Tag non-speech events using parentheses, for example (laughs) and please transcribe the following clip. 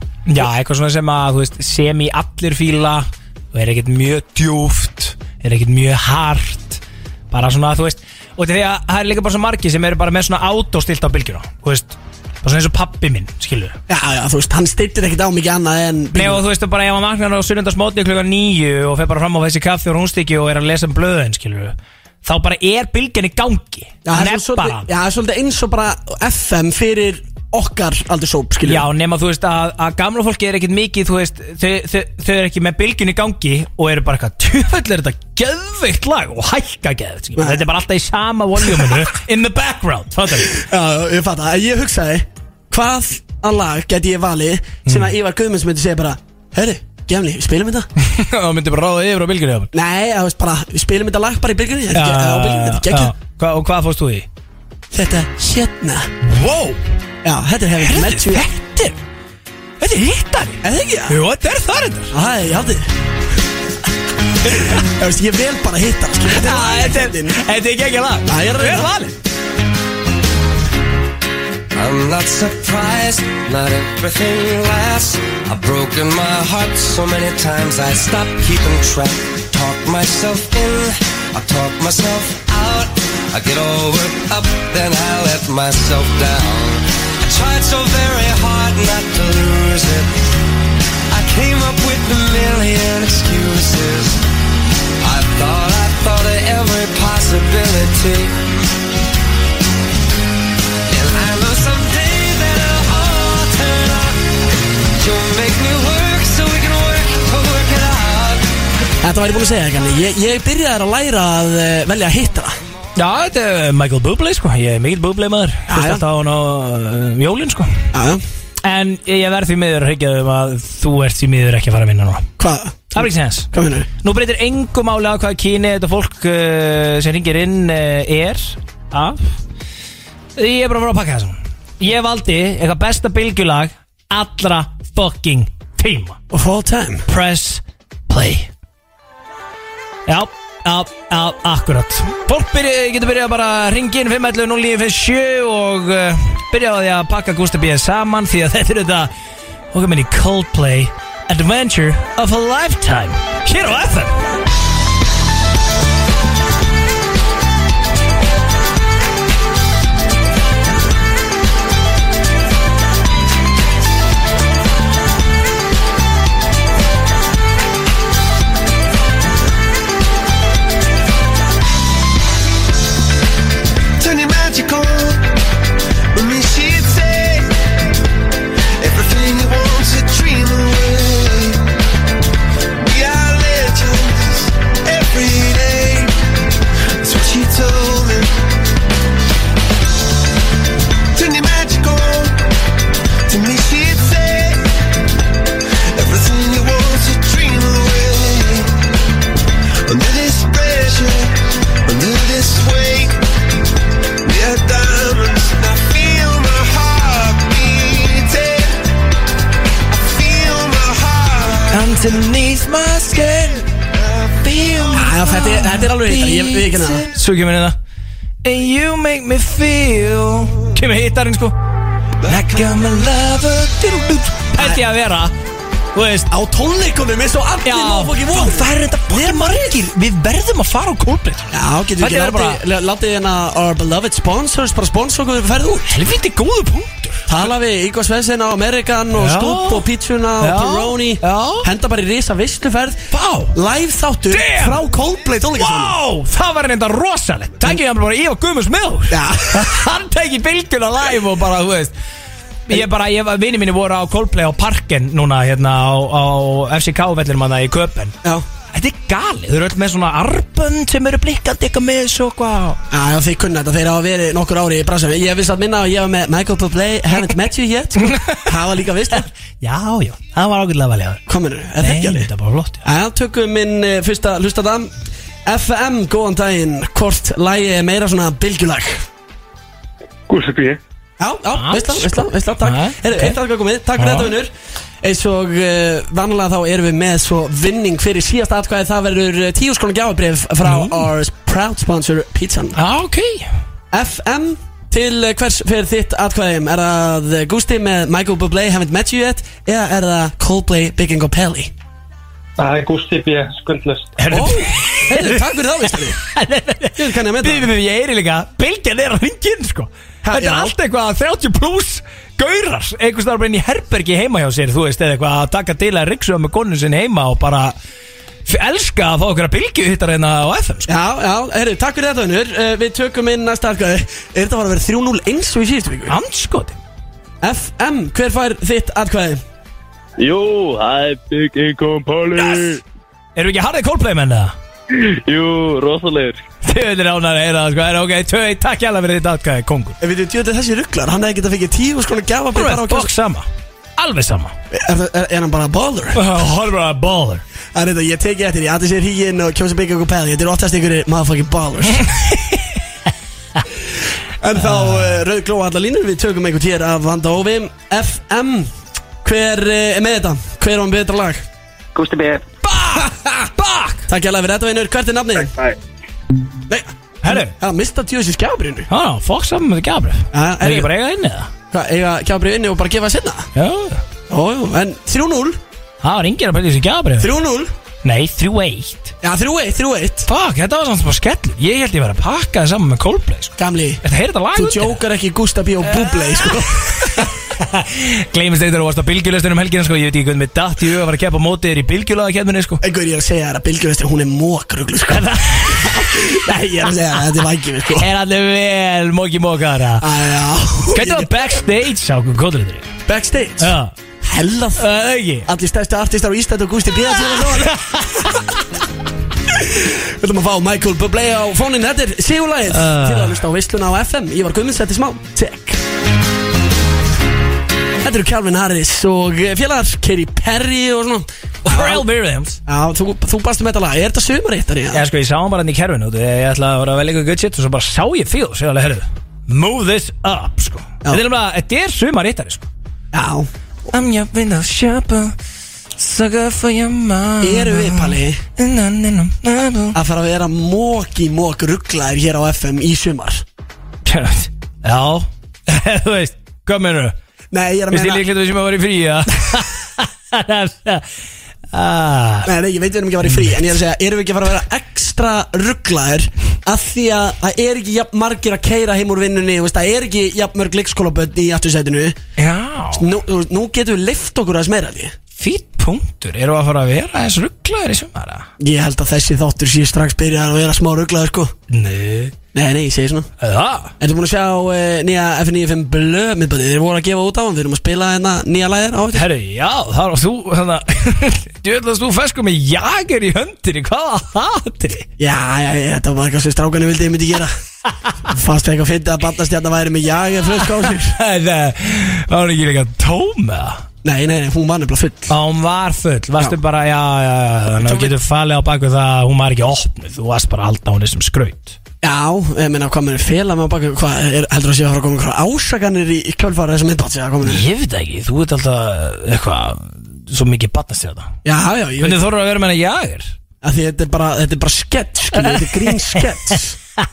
Já, eitthvað svona sem að, þú veist, sem í allir fíla og er ekkert mjög djúft er ekkert mjög hart bara svona, þú veist og til því að það er líka bara svo margi sem eru bara með svona autostilt á bylgjuna, þú veist bara svona eins og pappi minn, skilu Já, já, þú veist, hann stillir ekkert á mikið annað en Nei og bylgjulag þú veist bara ef hann vaknar á sunnundarsmóti klukkan nýju og fer bara fram á þessi kaffi og rúnstykki og er að lesa um blöðin, skilu þá bara er bylgjun í gangi Já, það er Neppa svolítið- hann já, það er svolítið eins og bara FM fyrir okkar aldur sóp skilur Já, nema þú veist að, að gamla fólki er ekkit mikið, þú veist, þau, þau, þau er ekki með bylgjun í gangi og eru bara eitthvað, tjöfell er þetta geðveikt lag og hækka geðveikt, skilur. Nei. þetta er bara alltaf í sama voljúminu, (laughs) in the background, fattar við. Já, já, ég fatt að ég hugsaði Hvað að lag geti ég valið sem Mm. að Ívar Guðmunds myndi segja bara Hörru, gemli, við spilum þetta (laughs) Það myndi bara ráða yfir á bylgjunni hjá mér. Nei, þú veist bara, við spilum þetta lag bara í bylgjunni Þetta er á bylgjunni, Já, þetta er geggjað Hva, og hvað fórst þú í? Þetta hérna Wow, Já, þetta er hérna hefðið með tjú þetta er, þetta er hittari. Eða ekki það? Jú, þetta er þar þetta. Það er, ég hafði (laughs) Ég veist, ég vel bara hitta skilur, Þetta er lagið, hérna Þetta er, fyndin. þetta er geggja lag. Það er Vel reyna valið. I'm not surprised, not everything lasts. I've broken my heart so many times I stopped keeping track. Talk myself in, I talk myself out. I get all worked up, then I let myself down. I tried so very hard not to lose it. I came up with a million excuses. I thought, I thought of every possibility. And I know someday that it'll all turn up. You'll make me work so we can work to work it out. Þetta var ég búin að segja ekki Ég, ég byrjaði að læra að eh, velja hittara Já, þetta er Michael Bublé sko Ég er mikill Bublé maður Fyrst já. alltaf á hann á uh, jólin sko Já, já. En ég verð því miður að hryggja um að þú ert því miður ekki að fara að vinna núna Hvað? Það er ekki sens Hvað minnur? Nú breytir engu máli á hvað kyni þetta fólk uh, sem ringir inn uh, er af Ég er bara að fara að pakka þessum Ég valdi eitthvað besta bylgjulag allra fucking tíma Of all time Press play Já, já, já, akkurat Fólk byrja, getur byrjað bara að ringa inn 511 0957 og uh, byrja á því að pakka Gústa B. saman því að (laughs) þetta er þetta okkar minni Coldplay Adventure of a Lifetime hér á FM turn it magical. Let me see it say everything you want to dream away. We are legends every day. That's what she told me. Turn it magical. Let me see it say everything you want to dream away. Under this pressure, under this weight. Yeah, diamonds. I feel my heart beating. I feel my heart. Underneath my skin Já, þetta, er- þetta er alveg hittar, ég veit ekki hana Svo kemur hérna And you make me feel Kemur hittarinn sko Like I'm a lover Þetta ég að vera Þú veist Á tónleikunum er svo allir náfokki von það er þetta Við erum margir Við verðum að fara á Coldplay Já, getur Þetta við er ekki látið la- Látið hérna our beloved sponsors bara sponsor okkur þegar við ferðum út Helviti góðu punktur Tala við Ígvar Svensson á Amerikan og Já. Scoop og Pizzuna Já. og Pironi Já. Henda bara í risa visluferð Vá Live þáttur Damn. frá Coldplay tónleikastónum Vá, það var reynda rosalegt Tækið hann bara ég og Guðmus Mjór Já. (laughs) Hann tækið bylgjuna live og bara, þú veist Ég bara, ég, vini mínu voru á Coldplay á Parken núna hérna á, á FCK-vellinum að það í Köpen Já, Þetta er galið, þau eru öll með svona arbönd sem eru blikkandi eitthvað með þessu og hvað já, já, þeir kunna þetta, þeir hafa verið nokkur ári í bransum Ég vissi að minna að ég var með Michael Bublé, Haven't Met You (laughs) Yet Það var líka vist Já, já, það var ágætlega valjaður Kominur, er það Nei, ekki alveg? þetta er bara flott já. Já, tökum minn uh, fyrsta hlustatam FM, góðan daginn Hvort lægi er meira svona bylgjulag Gústi B. Já, já, Ah, veistla, veistla, veistla, takk Ah, Heyrðu, ok. eitt aðgöð komið, takk fyrir Já. þetta vinnur Eins og uh, vanlega þá erum við með svo vinning fyrir síðasta atkvæði Það verður eh, 10 skrónu gjáabrif frá our proud sponsor Pizzan Já, ok FM til eh, hvers fyrir þitt atkvæðum Er það eh, Gústi með Michael Bublé, Haven't Met You Yet Eða er það Coldplay, Big (laughs) and Gopelli Það er Gústi B. skuldlust. Ó, heyrðu, takk fyrir þá, (laughs) veistla Ég veit hvernig að meta Við við við ég heyri líka Bylgjan er að ringin sko Ha, Þetta já. er allt eitthvað 30 pluss Gaurar, einhvers þar bara inn í herbergi heima hjá sér Þú veist, eða eitthvað að taka til að riksuða með konu sinni heima Og bara f- elska að fá okkur að bylgju hittar hérna á FM sko. Já, já, herru, takk fyrir þetta unnur uh, Við tökum inn næsta atkvæði Er þetta bara að vera 3-0 eins og í síðustu viku? Anskoti FM, hver fær þitt atkvæði? Jú, það er Big Income Polly Erum við ekki harðið Coldplay menn eða? Jú, rosalegur Þið vil ránaði heyra það sko Það er ok, tvei, takk hjá fyrir þetta atkvæði, kongur Við veitum, djöðu þessi rugglar, hann hefði getað fengið tíu skona gjafa Þú bara er á fokk kjós sama Alveg (laughs) sama er, er, er hann bara baller? Horfður bara að báður Það er þetta, ég teki eftir, ég aðeins er híinn og kjósi byggja okkur peði Þetta er oftast ykkur motherfucking (laughs) ballers En þá uh, rauð glóa allar línur, við tökum einhvern tíðar af Vanda Óvi FM, hver uh, er með þetta? Hver á um betra lag? Gústi B. Bakk Takk hjá fyrir þetta vinnur, hvert er nafnið? Nei, Herru, Já, mista tjóðis í skjábrinu já, fokk saman með Gabriel Já, Ah, Er herru. ekki bara að eiga inn eða? Hvað, eiga skjábrinu inni og bara gefa sinna? Já Ójú, en 3-0 Það var enginn að pælja þessi Gabriel 3-0 Nei, 3-1 Já, 3-1, 3-1 Fuck, þetta var samt bara skell Ég held ég var að pakka það saman með Coldplay sko. Gamli, Þetta heyrði þetta lag þú undir? (laughs) jókar ekki Gústa B. og Bublé, (laughs) sko Gleimist eitthvað og varst á bylgjulöstunum helgina sko. Ég veit ekki hvernig með datt í huga að fara að keppa á mótið þér í bylgjulöðakefninu sko. Einhver, ég er að segja þér að Bilgjörnstri, hún er mókruglu, sko (laughs) Nei, ég er að segja þér að þetta er vækjum, sko Er allir vel móki mókar Æ, já Hvernig var Ég- backstage á kóðlöðri? Backstage Já, Hellað það er Uh, ekki (laughs) Allir stærstu artistar á Ísland og Gústi B. að þér að ætlum að fá Michael Bublé á fónin Þetta er sigurlægið Ah. Þið er að hlusta á veisluna á FM Ég var Guðmunds, þetta er smá Check Þetta eru Calvin Harris og eh, félagar Kerry Perry og svona Pharrell Williams Já, þú, þú bastum þetta lag, er þetta sumarréttari? Já sko, ég sá hann bara hann í kerfinu þú veist, Ég ætlaði að vera að velja eitthvað good shit Og svo bara sá ég fíl Sér alveg, herðu Move this up, sko Já. Þetta er bara, þetta er sumaréttari, (laughs) sko Já, I'm your window shopper Sucker for your mom eru við, Palli, Palli að fara að vera móki mók rugglaðir hér á FM í sumar? Já (laughs) Þú veist, hvað mennur Nei, ég er að Vist ég meina, líklegt að við sem að vera í frí (laughs) eða? (laughs) Ah, nei, nei, ég veit við erum ekki að fara í frí En ég er að segja, erum við ekki að fara að vera ekstra rugglaðir Af því að það er ekki jafn margir að keira heim úr vinnunni þú veist, Það er ekki jafn mörg leikskólabönd í aftursætinu Já Nú, þú veist, nú getum við lift okkur að meira því Fýtt punktur, eru að fara að vera eins rugglaður í sumara? Ég held að þessi þáttur sé strax byrjar að vera smá rugglaðir sko Nei Nei, nei, ég segi svona Það? Ertu búin að sjá uh, nýja F95 Blö miðbæði? Þeir voru að gefa út á hann, við erum að spila hérna nýja læðir á þetta Herru, já, það var þú (laughs) þannig að Djöðlast þú fesku með jager í höndinni Hvaða hatri? Já, já, já, þetta var eitthvað sem strákanu vildi ég myndi gera Fannst það eitthvað fyndið að bandastjarna væri með jager flösk á sig Það það var ekki líka tóm eða? Nei, nei, nei, hún var nefnilega full Já, hún var full, varstu Já. bara, já, já, já Þannig að þú getur falið á baku það að hún var ekki opnuð Þú varst bara að halda hún þessum skraut Já, ég meina, hvað mér fela með á baka Hvað, er, heldur það að sé að fara að koma einhverja ásakanir í, í kjölfara þessum myndbátt Já, Ég veit það ekki, þú veit alltaf eitthvað Svo mikið batnast þér þetta já, ég veit Hvernig þorður að vera með henni jager? að því þetta er bara, þetta er bara skets, skilur, þetta er grín skets